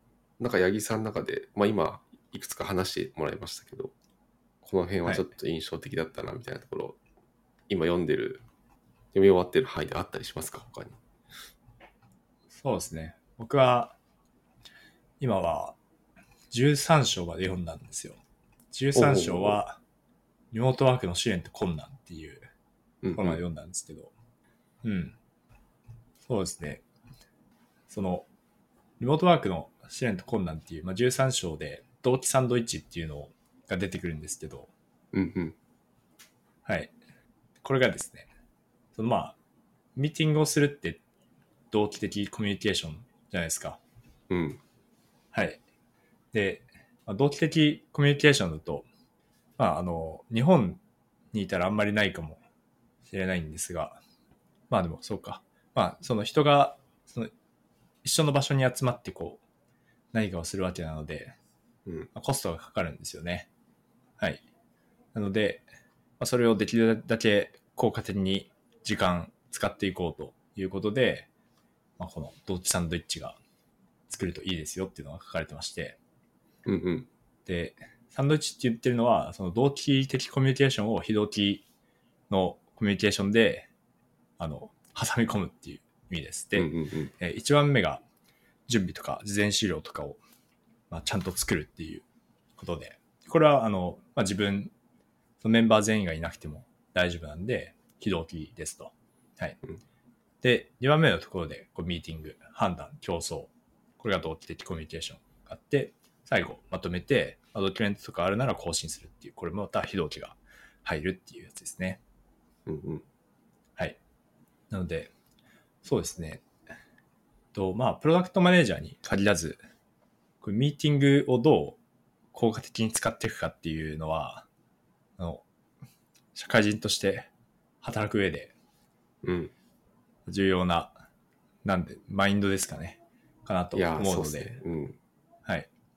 なんか八木さんの中で、まあ、今、いくつか話してもらいましたけど、この辺はちょっと印象的だったなみたいなところ、今読んでる、読み終わってる範囲であったりしますか、他に。そうですね。僕は、今は13章まで読んだんですよ。13章は、リモートワークの支援と困難っていううん、本まで読んだんですけど、うん。そうですね。その、リモートワークの支援と困難っていう、まあ、13章で、同期サンドイッチっていうのが出てくるんですけど、うん、うん、はい。これがですね、そのまあ、ミーティングをするって同期的コミュニケーションじゃないですか。うん、はい。で、まあ、同期的コミュニケーションだと、まあ、あの、日本にいたらあんまりないかもしれないんですが、まあでもそうか。まあ、その人が、その、一緒の場所に集まって、こう、何かをするわけなので、うんまあコストがかかるんですよね。はい。なので、まあ、それをできるだけ効果的に時間使っていこうということで、まあ、このドッジサンドイッチが作るといいですよっていうのが書かれてまして、うんうん。で、サンドイッチって言ってるのは、その同期的コミュニケーションを非同期のコミュニケーションで、あの、挟み込むっていう意味です。で、うんうんうんえー1番目が準備とか事前資料とかを、まあ、ちゃんと作るっていうことで、これはあの、まあ、自分、そのメンバー全員がいなくても大丈夫なんで、非同期ですと。はいうん。で、2番目のところで、こうミーティング、判断、競争、これが同期的コミュニケーションがあって、最後、まとめて、まあドキュメントとかあるなら更新するっていう、これもまた非同期が入るっていうやつですね。うんうん。はい。なので、そうですね。と、まあ、プロダクトマネージャーに限らず、これミーティングをどう効果的に使っていくかっていうのは、あの、社会人として働く上でうん。重要な、なんで、マインドですかね、かなといや思ー、うそうのですで、ね。うん。はい。